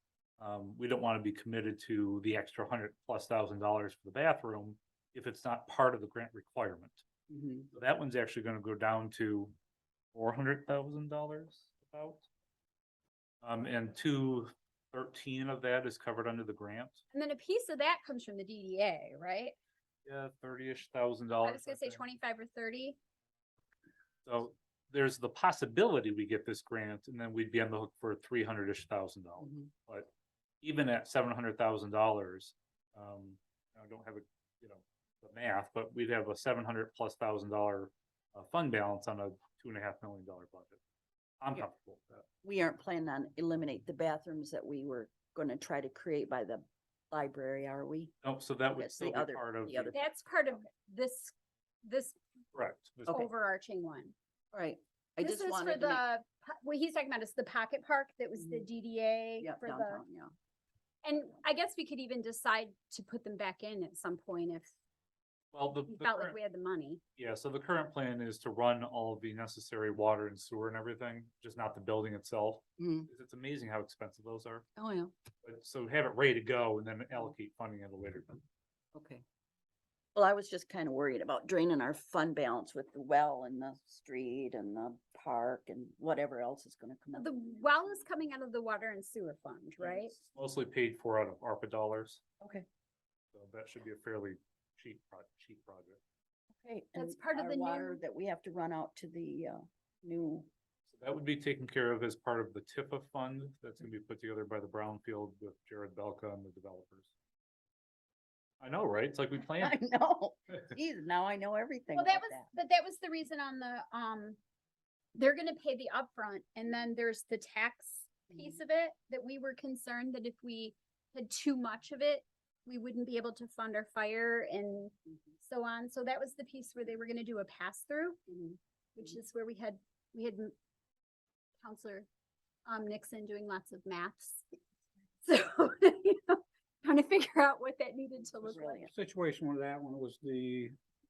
um, we don't wanna be committed to the extra hundred plus thousand dollars for the bathroom if it's not part of the grant requirement. Mhm. So That one's actually gonna go down to four hundred thousand dollars about. Um, and two thirteen of that is covered under the grant. And then a piece of that comes from the DDA, right? Yeah, thirty-ish thousand I dollars. was gonna say twenty-five or thirty. So there's the possibility we get this grant and then we'd be on the hook for three hundred-ish thousand dollars. Mhm. Even at seven hundred thousand dollars, um, I don't have a, you know, the math, but we'd have a seven hundred plus thousand dollar uh, fund balance on a two and a half million dollar budget. I'm Yeah. comfortable with that. We aren't planning on eliminate the bathrooms that we were gonna try to create by the library, are we? Oh, so that would That's the still be other- part of, the the- other- That's part of this, this correct. This- Okay. overarching one. All Right. I This is just for wanted to the, make. po- what he's talking about is the pocket park that was the Mhm. DDA Yep, for downtown, the, yeah. and I guess we could even decide to put them back in at some point if Well, the, we the felt current- like we had the money. yeah, so the current plan is to run all of the necessary water and sewer and everything, just not the building itself. Mhm. It's amazing how expensive those are. Oh, yeah, But so have it ready to go and then allocate funding at a later. time. okay. Well, I was just kind of worried about draining our fund balance with the well and the street and the park and whatever else is gonna come up. The well is coming out of the water and sewer fund, right? It's Mostly paid for out of ARPA dollars, Okay. so that should be a fairly cheap, pro- cheap project. Okay. That's and part of our the water new- That we have to run out to the, uh, new, So that would be taken care of as part of the TIFA fund that's gonna be put together by the Brownfield with Jared Belka and the developers. I know, right? It's like we I planned. know, geez, now I know everything Well, that about was, but that was the reason on the, um, they're gonna pay the upfront and then there's the tax Mm-hmm. piece of it that we were concerned that if we had too much of it, we wouldn't be able to fund our fire and Mm-hmm. so on. So that was the piece where they were gonna do a pass through, Mhm. which Mm-hmm. is where we had, we had m- Counselor, um, Nixon doing lots of maths. So, you know, trying to figure out what that needed to look like. Brilliant. situation with that one was the,